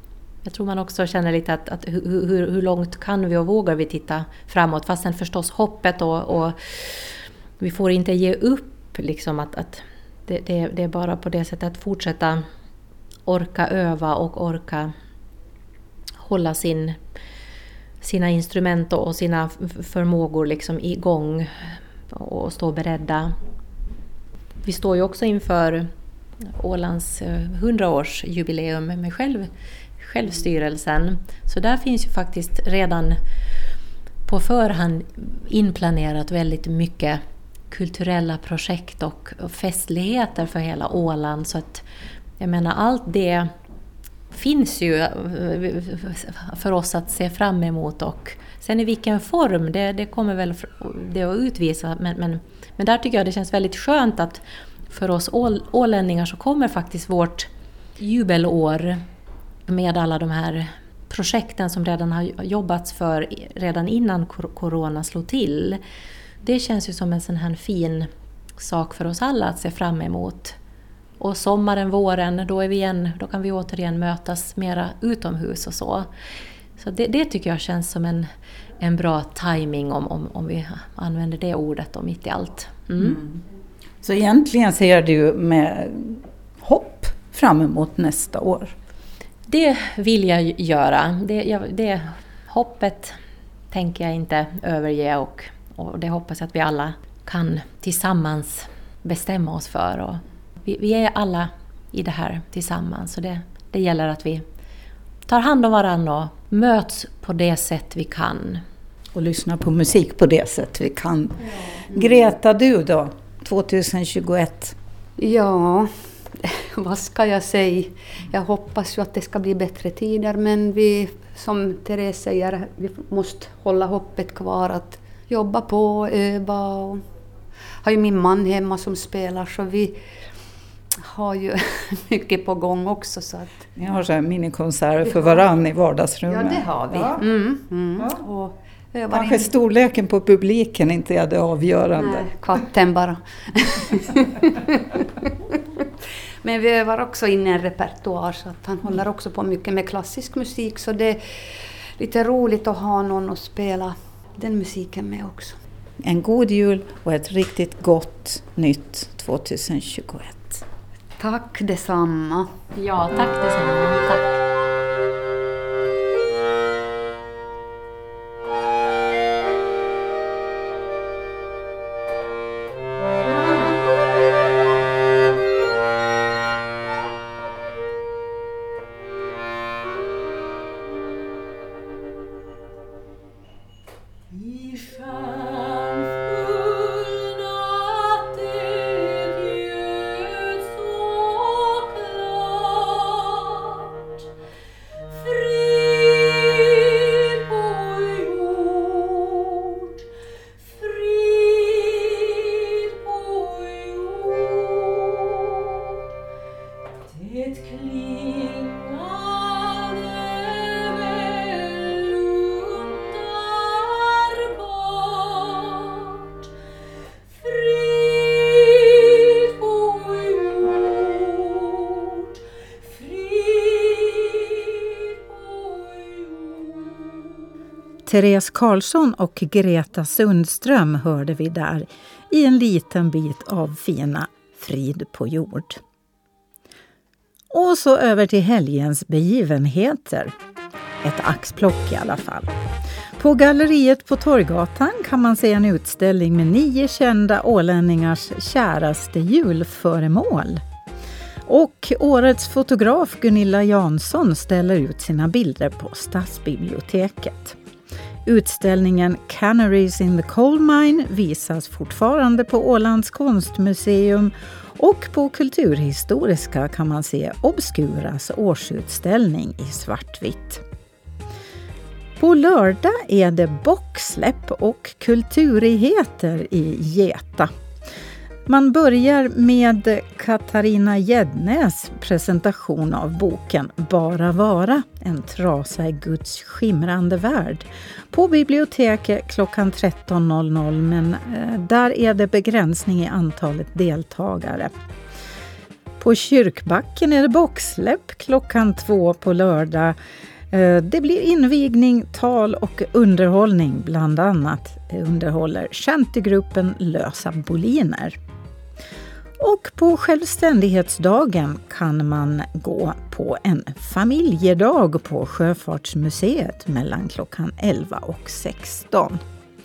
jag tror man också känner lite att, att hur, hur, hur, långt kan vi och vågar vi titta framåt? Fastän förstås hoppet och, och vi får inte ge upp. Liksom att, att det, det, det, är bara på det sättet att fortsätta orka öva och orka hålla sin, sina instrument och sina förmågor liksom igång och stå beredda. Vi står ju också inför Ålands eh, 100-årsjubileum med själv, självstyrelsen. Så där finns ju faktiskt redan på förhand inplanerat väldigt mycket kulturella projekt och, festligheter för hela Åland. Så att jag menar allt det finns ju eh, för oss att se fram emot och sen i vilken form, det, det kommer väl det att utvisa. Men, men, men där tycker jag det känns väldigt skönt att för oss ål, ålänningar så kommer faktiskt vårt jubelår med alla de här projekten som redan har jobbats för redan innan corona slog till. Det känns ju som en sån här fin sak för oss alla att se fram emot. Och sommaren, våren, då, är vi igen, då kan vi återigen mötas mera utomhus och så. Så det, det tycker jag känns som en, en bra timing om, om, om vi använder det ordet då, mitt i allt. Mm. Mm. Så egentligen ser du med hopp fram emot nästa år? Det vill jag göra. Det, jag, det hoppet tänker jag inte överge och, och det hoppas jag att vi alla kan tillsammans bestämma oss för. Och vi, vi är alla i det här tillsammans så det, det gäller att vi tar hand om varandra och möts på det sätt vi kan. Och lyssnar på musik på det sätt vi kan. Greta, du då? 2021? Ja, vad ska jag säga? Jag hoppas ju att det ska bli bättre tider men vi, som Therese säger, vi måste hålla hoppet kvar att jobba på, öva och har ju min man hemma som spelar så vi har ju mycket på gång också. Så att Ni har så här minikonserter för varann i vardagsrummet? Ja, det har vi. Ja. Mm, mm. Ja. Och Kanske in... storleken på publiken inte är det avgörande? Nej, katten bara. Men vi övar också in en repertoar så att han håller också på mycket med klassisk musik så det är lite roligt att ha någon att spela den musiken med också. En god jul och ett riktigt gott nytt 2021. Tack detsamma. Ja, tack detsamma. Tack. Therese Karlsson och Greta Sundström hörde vi där i en liten bit av fina Frid på jord. Och så över till helgens begivenheter. Ett axplock i alla fall. På galleriet på Torggatan kan man se en utställning med nio kända ålänningars käraste julföremål. Och årets fotograf Gunilla Jansson ställer ut sina bilder på Stadsbiblioteket. Utställningen Canaries in the Coal Mine visas fortfarande på Ålands konstmuseum och på Kulturhistoriska kan man se Obscuras årsutställning i svartvitt. På lördag är det boxsläpp och kulturigheter i Geta. Man börjar med Katarina Gäddnäs presentation av boken Bara vara, en trasa i Guds skimrande värld på biblioteket klockan 13.00 men eh, där är det begränsning i antalet deltagare. På Kyrkbacken är det boxsläpp klockan två på lördag. Eh, det blir invigning, tal och underhållning. Bland annat underhåller Shantigruppen Lösa Boliner. Och på självständighetsdagen kan man gå på en familjedag på Sjöfartsmuseet mellan klockan 11 och 16.